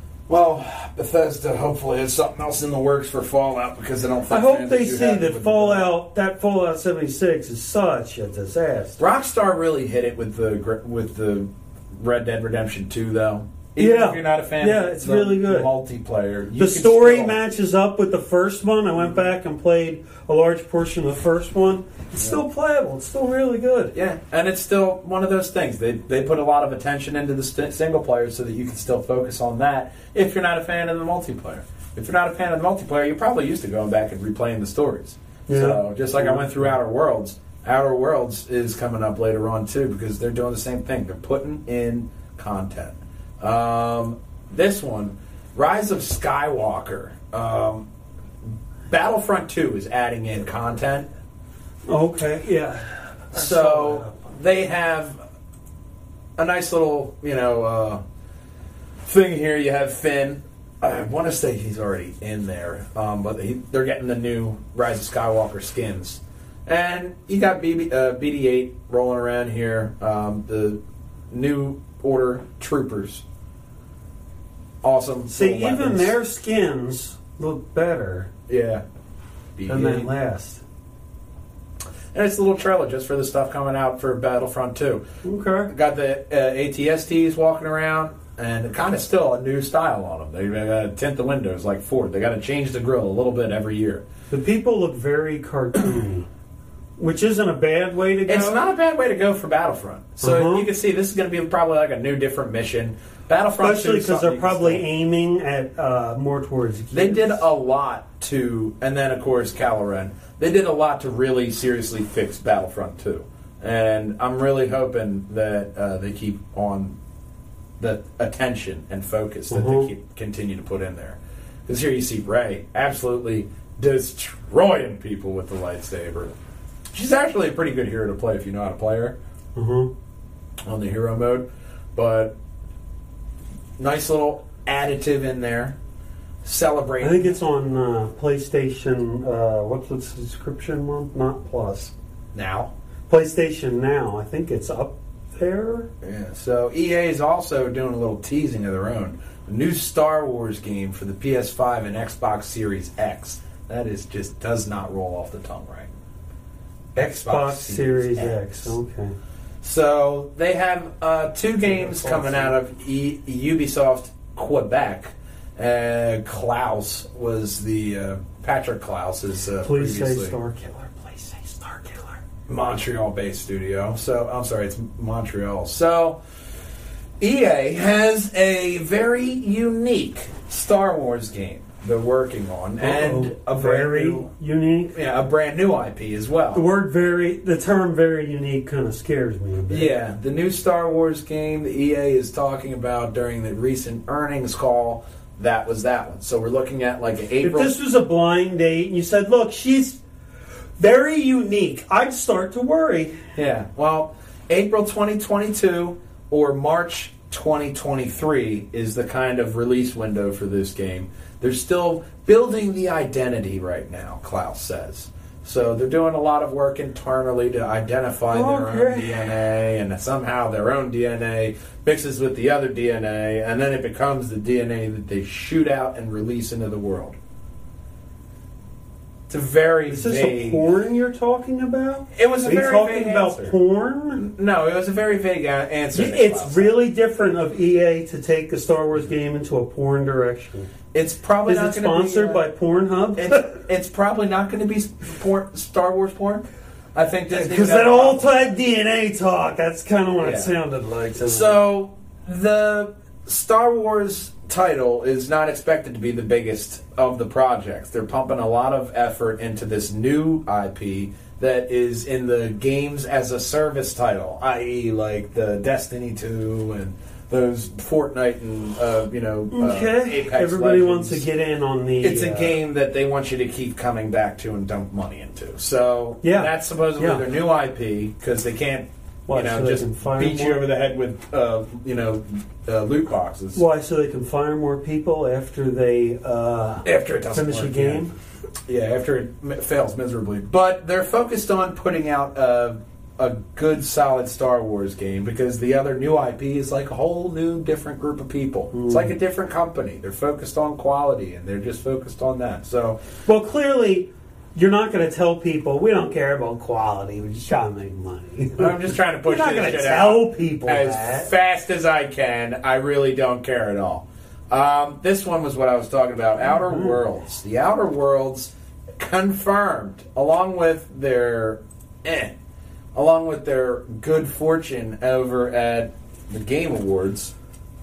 Well, Bethesda hopefully has something else in the works for Fallout because I don't. Think I hope they see that Fallout, that Fallout 76 is such a disaster. Rockstar really hit it with the with the Red Dead Redemption Two, though. Even Yeah. if you're not a fan, Yeah, it's the really good. Multiplayer. The story still- matches up with the first one. I went back and played a large portion of the first one. It's still playable. It's still really good. Yeah, and it's still one of those things. They they put a lot of attention into the st- single player so that you can still focus on that. If you're not a fan of the multiplayer, if you're not a fan of the multiplayer, you're probably used to going back and replaying the stories. Yeah. So just like I went through Outer Worlds, Outer Worlds is coming up later on too because they're doing the same thing. They're putting in content. Um, this one, Rise of Skywalker. Um, Battlefront 2 is adding in content. Okay, yeah. So they have a nice little, you know, uh, thing here. You have Finn. I want to say he's already in there, um, but he, they're getting the new Rise of Skywalker skins, and you got BB, uh, BD-8 rolling around here. Um, the new Order troopers, awesome. See, even weapons. their skins look better yeah. than that BB-8. last. And it's a little trailer just for the stuff coming out for Battlefront 2. Okay. Got the uh, ATSTs walking around, and kind of still a new style on them. They got to tint the windows like Ford. They got to change the grill a little bit every year. The people look very cartoony, which isn't a bad way to go. It's not a bad way to go for Battlefront. So Uh-huh. you can see this is going to be probably like a new, different mission. Battlefront, especially because they're probably aiming at uh, more towards. Kids. They did a lot to, and then of course Caloran. They did a lot to really seriously fix Battlefront 2, and I'm really hoping that uh, they keep on the attention and focus that Mhm. they keep continue to put in there. Because here you see Rey absolutely destroying people with the lightsaber. She's actually a pretty good hero to play if you know how to play her Mhm. on the hero mode. But nice little additive in there. celebrate. I think it's on uh, PlayStation. Uh, what's the subscription one? Not Plus. now. PlayStation Now. I think it's up there. Yeah. So EA is also doing a little teasing of their own. A new Star Wars game for the PS5 and Xbox Series X. That is just does not roll off the tongue right. Xbox Series X. Okay. So they have uh, two games coming out of e- Ubisoft Quebec. Uh, Klaus was the uh, Patrick Klaus is uh, Please say Star Killer. Please say Star Killer. Montreal-based studio. So I'm sorry, it's Montreal. So EA has a very unique Star Wars game they're working on, and a very new, unique. yeah, a brand new IP as well. The word "very," the term "very unique" kind of scares me a bit. Yeah, the new Star Wars game the EA is talking about during the recent earnings call, that was that one. So we're looking at like an If April. this was a blind date and you said, "Look, she's very unique," I'd start to worry. yeah, well, April 2022 or March 2023 is the kind of release window for this game. They're still building the identity right now, Klaus says. So they're doing a lot of work internally to identify their own DNA, and somehow their own DNA mixes with the other DNA, and then it becomes the DNA that they shoot out and release into the world. It's a very Is this vague. a porn you're talking about? It was a Are you very talking vague about answer. porn? No, it was a very vague a- answer. It's really different of EA to take a Star Wars game into a porn direction. It's probably Is not it to sponsored be, by uh, Pornhub? It's, it's probably not going to be porn, Star Wars porn. I think Disney Because that old type DNA talk, that's kind of what Yeah. it sounded like. to me. So the Star Wars title is not expected to be the biggest of the projects. They're pumping a lot of effort into this new IP that is in the games as a service title, i.e., like the Destiny 2 and those Fortnite and uh, you know uh, okay, Apex everybody Legends. wants to get in on the. It's a uh, game that they want you to keep coming back to and dump money into. So Yeah. that's supposedly Yeah. their new IP because they can't, What, you know, so just beat you over the head with, uh, you know, uh, loot boxes Why? So they can fire more people after they uh, after it doesn't finish a work, game. Yeah. yeah, after it fails miserably. But they're focused on putting out a, a good, solid Star Wars game because the other new IP is like a whole new, different group of people. It's like a different company. They're focused on quality and they're just focused on that. So Well, clearly, you're not going to tell people we don't care about quality. We're just trying to make money. I'm just trying to push You're not gonna tell people as that. fast as I can. I really don't care at all. Um, this one was what I was talking about. Outer Mm-hmm. Worlds. The Outer Worlds confirmed, along with their eh, along with their good fortune over at the Game Awards.